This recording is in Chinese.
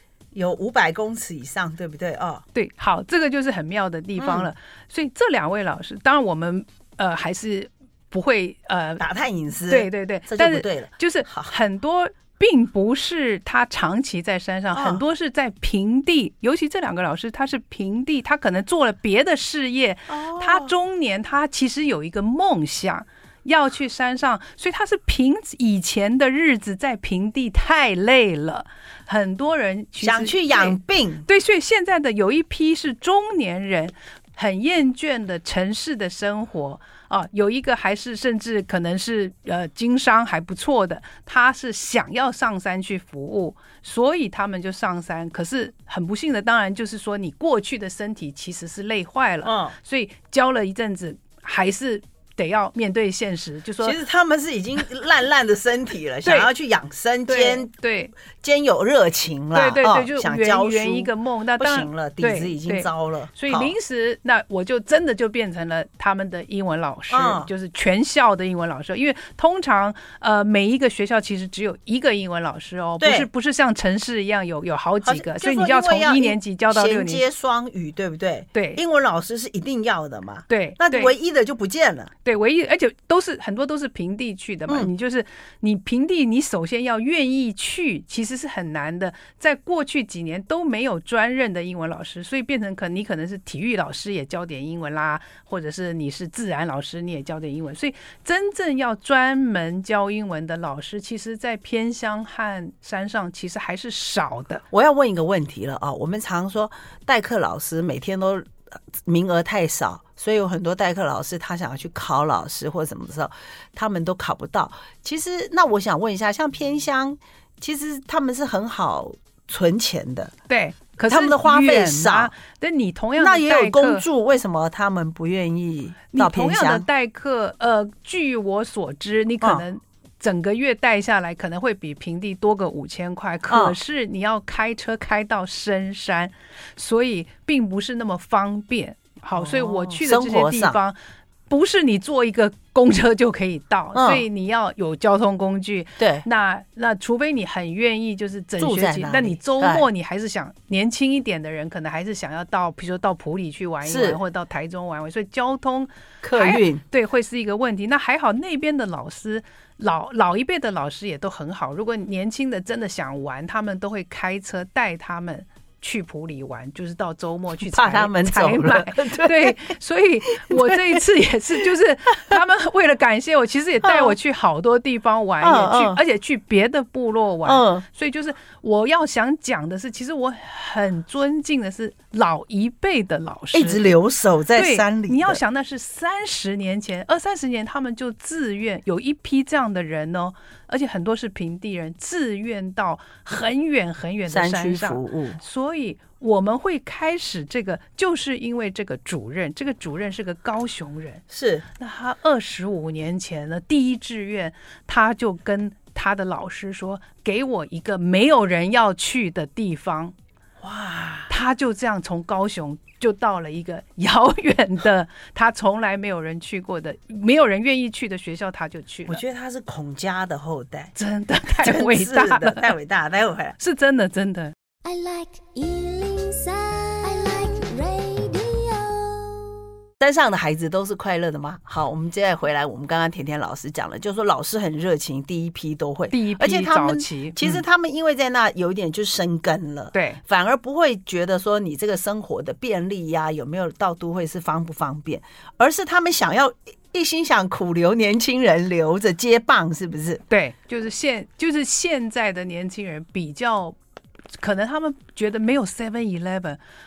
有五百公尺以上，对不对？哦，对，好，这个就是很妙的地方嗯了。所以这两位老师，当然我们呃还是不会呃，打探隐私，对，对对这，就但不是对了。就是好很多并不是他长期在山上，啊很多是在平地，尤其这两个老师他是平地，他可能做了别的事业，哦他中年他其实有一个梦想。要去山上，所以他是平以前的日子在平地太累了，很多人其实想去养病，对，所以现在的有一批是中年人，很厌倦的城市的生活啊，有一个还是甚至可能是呃经商还不错的，他是想要上山去服务，所以他们就上山。可是很不幸的，当然就是说你过去的身体其实是累坏了，嗯，所以教了一阵子还是得要面对现实，就说其实他们是已经烂烂的身体 了，想要去养生，对兼对兼有热情啦，对对哦对，就想圆教圆一书，个梦，那不当然行了，底对子已经对糟了，所以好临时，那我就真的就变成了他们的英文老师，嗯就是全校的英文老师。因为通常呃每一个学校其实只有一个英文老师哦，不对是不是像城市一样有有好几好像个，所以就你说就要因为从要一年级教到六衔年级。接双语，对不对？对英文老师是一定要的嘛，对，那对唯一的就不见了，对唯一，而且都是很多都是平地去的嘛。嗯你就是你平地，你首先要愿意去，其实是很难的。在过去几年都没有专任的英文老师，所以变成可你可能是体育老师也教点英文啦，或者是你是自然老师你也教点英文。所以真正要专门教英文的老师，其实在偏乡和山上其实还是少的。我要问一个问题了啊、我们常说代课老师每天都呃名额太少，所以有很多代课老师他想要去考老师或什么的时候，他们都考不到。其实，那我想问一下，像偏乡，其实他们是很好存钱的，对，可是他们的花费远啊少，但你同样的那也代有课工助，为什么他们不愿意你到同偏样的乡？代课，呃，据我所知，你可嗯能整个月带下来可能会比平地多个五千块，可嗯是你要开车开到深山，所以并不是那么方便。好，所以我哦去的这生活些地上方。不是你坐一个公车就可以到，嗯所以你要有交通工具。对，那那除非你很愿意，就是整住学在期哪，那里你周末你还是想年轻一点的人，可能还是想要到，比如说到普里去玩一是玩，或者到台中玩玩，所以交通客运对，会是一个问题。那还好，那边的老师，老老一辈的老师也都很好。如果年轻的真的想玩，他们都会开车带他们去普里玩，就是到周末去怕采他们走采了 买。，对，所以我这一次也是，就是他们为了感谢我，其实也带我去好多地方玩，嗯也去嗯，而且去别的部落玩。嗯，所以就是我要想讲的是，其实我很尊敬的是老一辈的老师，一直留守在对山里的。你要想，那是三十年前，二三十年，他们就自愿有一批这样的人哦，而且很多是平地人，自愿到很远很远的山区山服上。务，所以我们会开始这个，就是因为这个主任，这个主任是个高雄人，是那他二十五年前呢，第一志愿他就跟他的老师说，给我一个没有人要去的地方。哇，他就这样从高雄就到了一个遥远的他从来没有人去过的、没有人愿意去的学校，他就去我了。觉得他是孔家的后代。真的太真伟是大的， 太了，伟大了，待会儿回来。是真的，真的。 I like Ealing Sound. I like radio. 山上的孩子都是快乐的吗？好，我们接下来回来，我们刚刚甜甜老师讲了，就是说老师很热情，第一批都会，第一批而且他早们期其实嗯他们因为在那有一点就生根了，对反而不会觉得说你这个生活的便利呀、有没有到都会是方不方便，而是他们想要一心想苦留年轻人留着接棒，是不是？对，就是现就是现在的年轻人比较，可能他们觉得没有 Seven Eleven。